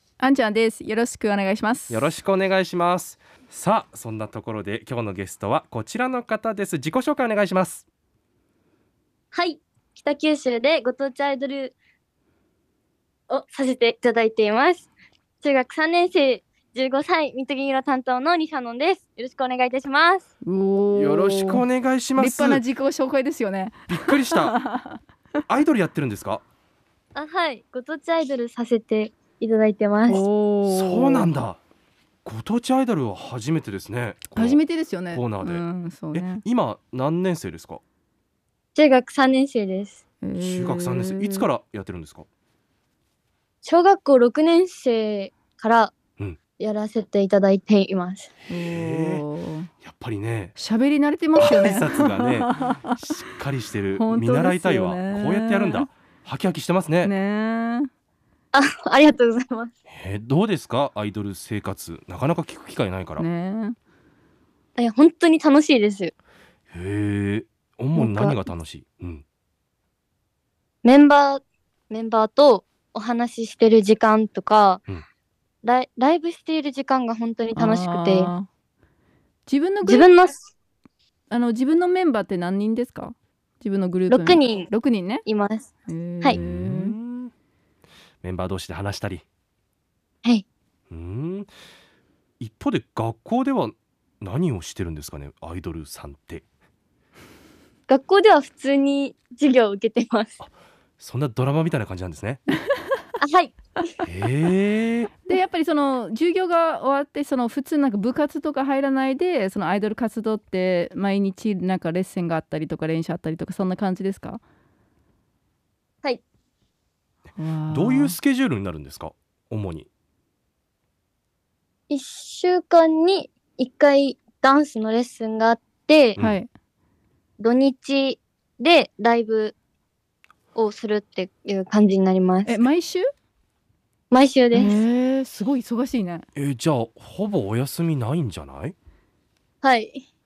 あんちゃんです。よろしくお願いします。よろしくお願いしますさあそんなところで今日のゲストはこちらの方です自己紹介お願いしますはい、北九州でご当地アイドルをさせていただいています。中学3年生、15歳、三木色担当のニサノンです。よろしくお願いいたします。おーよろしくお願いします立派な自己紹介ですよね。びっくりしたアイドルやってるんですかあ、はい、ご当地アイドルさせていただいてます。おそうなんだ。だご当地アイドルは初めてですね初めててですよね。コーナーでうん、そうえね。。今何年生ですか中学3年生です。中学3年生いつかららやってるんですか小学校6年生からうんやらせていただいています。おへーーやっぱりね喋り慣れてますよ 挨ね。拶がね しっかりしてる本当見習いたいわですよねこうやってやるんだハキハキしてますねねえ。ありがとうございます。えどうですかアイドル生活なかなか聞く機会ないから、 ねえ本当に楽しいです。へえ主に何が楽しい、うん、メンバー、メンバーとお話ししてる時間とか、うんライライブしている時間が本当にえ楽しくて、あー自分のグ自ループ分のあの自分のメンバーって何人ですか？自分のグループ。 6。人六人ね。います。へーはいうーんメンバー同士で話したりはい。うーん一方で学校では何をしてるんですかねアイドルさんって学校では普通に授業を受けてます。そんなドラマみたいな感じなんですねあはい。 へえでやっぱりその授業が終わってその普通なんか部活とか入らないでそのアイドル活動って毎日なんかレッスンがあったりとか練習あったりとかそんな感じですかはいわあどういうスケジュールになるんですか主に1週間に1回ダンスのレッスンがあって、はい土日でライブをするっていう感じになりますえ。毎週毎週えです。ーすごい忙しいねえーじゃあほぼお休みないんじゃないはい。